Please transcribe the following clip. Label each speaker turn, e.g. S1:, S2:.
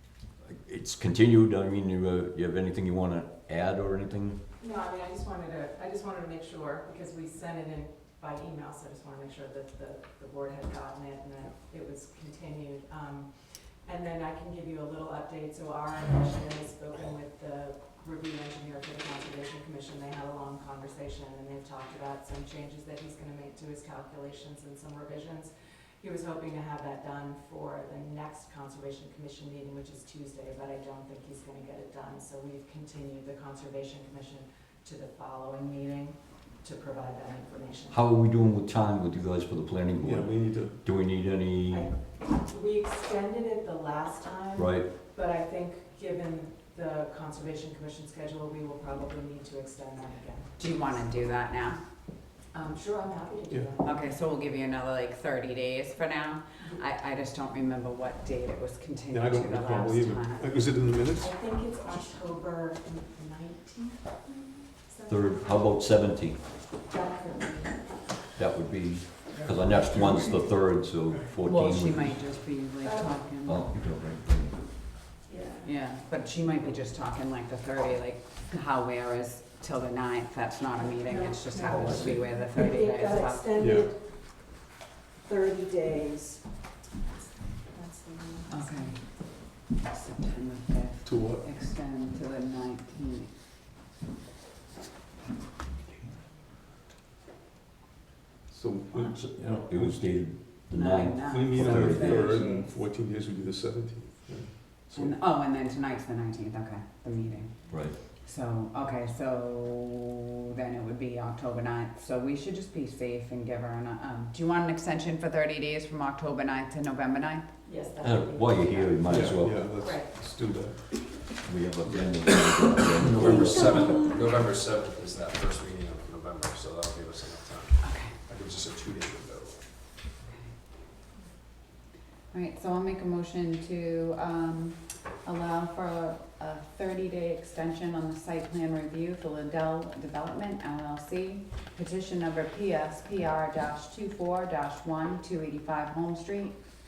S1: it's continued. I mean, you, uh, you have anything you wanna add or anything?
S2: No, I mean, I just wanted to, I just wanted to make sure, because we sent it in by email, so I just wanna make sure that the, the board had gotten it and that it was continued. Um, and then I can give you a little update, so our commission has spoken with the review engineer for the Conservation Commission. They had a long conversation and they've talked about some changes that he's gonna make to his calculations and some revisions. He was hoping to have that done for the next Conservation Commission meeting, which is Tuesday, but I don't think he's gonna get it done. So we've continued the Conservation Commission to the following meeting to provide that information.
S1: How are we doing with time with you guys for the planning
S3: Yeah,
S1: board?
S3: we need to,
S1: Do we need any,
S2: We extended it the last time,
S1: right?
S2: but I think given the Conservation Commission schedule, we will probably need to extend that again.
S4: Do you want to do that now?
S2: Um, sure, I'm happy to do
S3: Yeah.
S2: that.
S4: Okay, so we'll give you another like thirty days for now. I, I just don't remember what date it was
S3: yeah, I
S4: continued to
S3: don't
S4: the
S3: recall
S4: last
S3: either.
S4: time.
S3: Like, Was it in the
S2: I
S3: minutes?
S2: think it's October nineteenth.
S1: Third, how about seventeen?
S2: Well,
S1: That would be, because our next one's the third, so fourteen
S4: Well,
S1: would
S4: she
S1: be.
S4: might just be like talking,
S1: Oh, you don't right.
S2: Yeah.
S4: yeah, but she might be just talking like the thirty, like how where is till the ninth, that's not a meeting, it's just happens to be where the thirty
S2: It
S4: days
S2: got
S4: are.
S2: extended thirty days. That's the one.
S4: Okay. September fifth,
S3: To what?
S4: extend to the nineteenth.
S3: So, we-
S1: Uh,
S3: you know,
S1: It was dated the ninth.
S4: Nine, nine.
S3: we meet on the
S1: Thirty days.
S3: third and fourteen days would be the seventeenth. So,
S4: And, oh, and then tonight's the nineteenth, okay, the meeting.
S1: Right.
S4: So, okay, so then it would be October ninth, so we should just be safe and give her an, um, do you want an extension for thirty days from October ninth to November ninth?
S2: Yes, that
S1: Uh,
S2: would be.
S1: While you're here, you might
S3: yeah,
S1: as well,
S3: yeah, let's,
S2: Right.
S3: let's do that.
S1: we have a plan.
S5: November seventh, November seventh is that first meeting of November, so that'll give us enough time.
S4: Okay.
S5: That gives us a two-day window.
S4: Alright, so I'll make a motion to, um, allow for a- a thirty-day extension on the site plan review for Liddell Development LLC, petition number PSPR dash two-four dash one, two eighty-five Home Street.